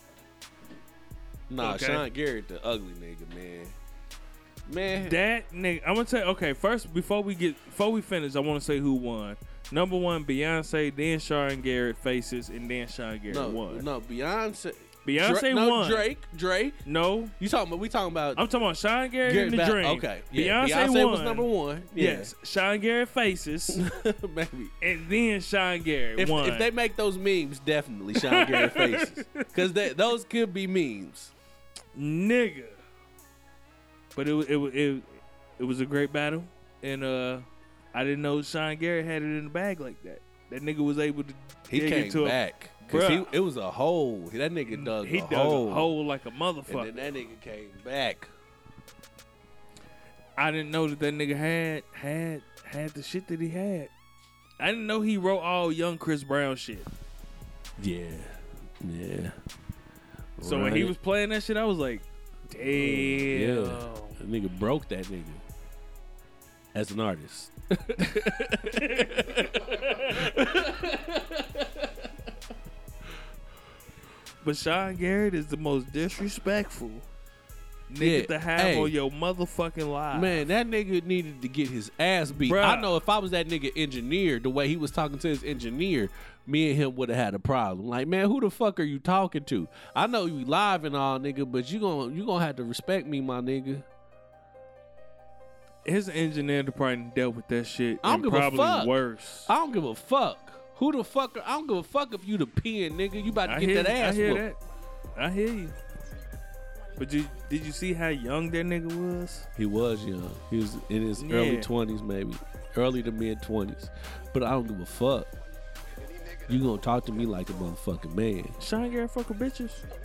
Nah, Okay. Sean Garrett, the ugly nigga, man. Man, that nigga. I'm gonna tell. Okay, first before we get before we finish, I want to say who won. Number one, Beyonce, then Shawn Garrett faces, and then Shawn Garrett no, won. no, Beyonce. Beyonce Drake, no, won. Drake, Drake. No, You talking about? We talking about? I'm talking about Sean Garrett in the Ba- dream. Okay, yeah. Beyonce, Beyonce, won. was number one. Yeah. Yes, Sean Garrett faces, maybe. and then Sean Garrett If, won. if they make those memes, definitely Sean Garrett faces, because those could be memes. nigga. But it wa- it wa- it it was a great battle, and uh, I didn't know Sean Garrett had it in the bag like that. That nigga was able to He dig came into back because he Bruh. it was a hole. That nigga a Mm, dug he a dug hole. a hole like a and motherfucker. then that nigga came back. I didn't know that that nigga had had had the shit that he had. I didn't know he wrote all young Chris Brown shit. Yeah, yeah. So when he Right. Oh, was playing that shit, I was like, damn. Yeah. That nigga broke that nigga as an artist. But Sean Garrett is the most disrespectful nigga Yeah. to have Hey. on your motherfucking life. Man, that nigga needed to get his ass beat. Bruh. I know if I was that nigga engineer, the way he was talking to his engineer, me and him would have had a problem. Like, man, who the fuck are you talking to? I know you live and all, nigga, but you gonna you gonna have to respect me, my nigga. His engineer probably dealt with that shit. I don't and give a probably fuck. worse. I don't give a fuck. Who the fuck? Are, I don't give a fuck if you the pen, nigga. You about to I get hear, that you- ass I hear whooped. that. I hear you. But you, did you see how young that nigga was? He was young. He was in his Yeah. early twenties, maybe early to mid twenties. But I don't give a fuck. You gonna talk to me like a motherfucking man? Sean Garrett fucking bitches.